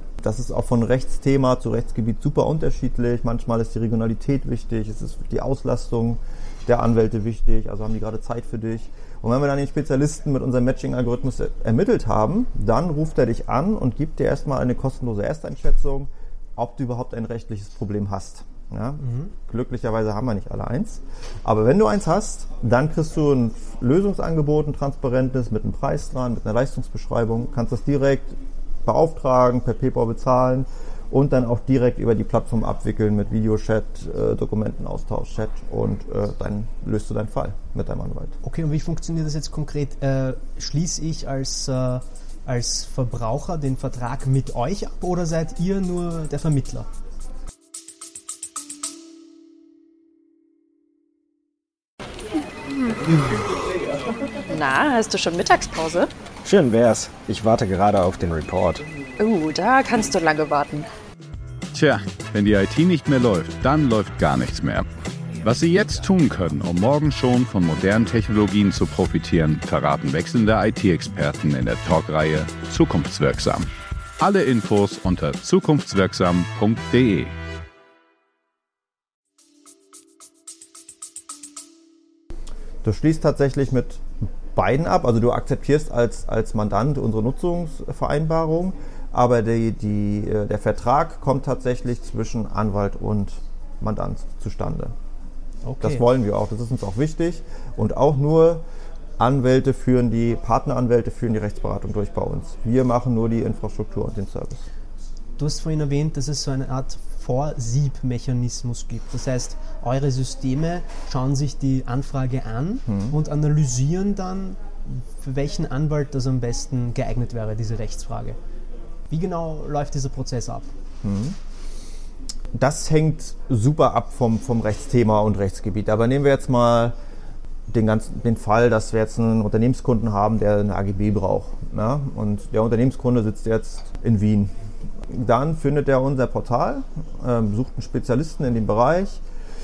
Das ist auch von Rechtsthema zu Rechtsgebiet super unterschiedlich. Manchmal ist die Regionalität wichtig, es ist die Auslastung der Anwälte wichtig, also haben die gerade Zeit für dich. Und wenn wir dann den Spezialisten mit unserem Matching-Algorithmus ermittelt haben, dann ruft er dich an und gibt dir erstmal eine kostenlose Ersteinschätzung, ob du überhaupt ein rechtliches Problem hast. Ja? Mhm. Glücklicherweise haben wir nicht alle eins. Aber wenn du eins hast, dann kriegst du ein Lösungsangebot, ein transparentes, mit einem Preis dran, mit einer Leistungsbeschreibung, kannst das direkt beauftragen, per PayPal bezahlen und dann auch direkt über die Plattform abwickeln mit Videochat, äh, Dokumentenaustausch, Chat und äh, dann löst du deinen Fall mit deinem Anwalt. Okay, und wie funktioniert das jetzt konkret? Äh, schließe ich als, äh, als Verbraucher den Vertrag mit euch ab oder seid ihr nur der Vermittler? Na, hast du schon Mittagspause? Schön wär's. Ich warte gerade auf den Report. Oh, da kannst du lange warten. Tja, wenn die IT nicht mehr läuft, dann läuft gar nichts mehr. Was Sie jetzt tun können, um morgen schon von modernen Technologien zu profitieren, verraten wechselnde IT-Experten in der Talkreihe Zukunftswirksam. Alle Infos unter zukunftswirksam.de. Du schließt tatsächlich mit beiden ab, also du akzeptierst als, als Mandant unsere Nutzungsvereinbarung, aber die, die, äh, der Vertrag kommt tatsächlich zwischen Anwalt und Mandant zustande. Okay. Das wollen wir auch, das ist uns auch wichtig. Und auch nur Anwälte führen die, Partneranwälte führen die Rechtsberatung durch bei uns. Wir machen nur die Infrastruktur und den Service. Du hast vorhin erwähnt, dass es so eine Art Vorsiebmechanismus gibt. Das heißt, eure Systeme schauen sich die Anfrage an und analysieren dann, für welchen Anwalt das am besten geeignet wäre, diese Rechtsfrage. Wie genau läuft dieser Prozess ab? Das hängt super ab vom, vom Rechtsthema und Rechtsgebiet. Aber nehmen wir jetzt mal den, ganzen, den Fall, dass wir jetzt einen Unternehmenskunden haben, der eine AGB braucht. Ja? Und der Unternehmenskunde sitzt jetzt in Wien. Dann findet er unser Portal, ähm, sucht einen Spezialisten in dem Bereich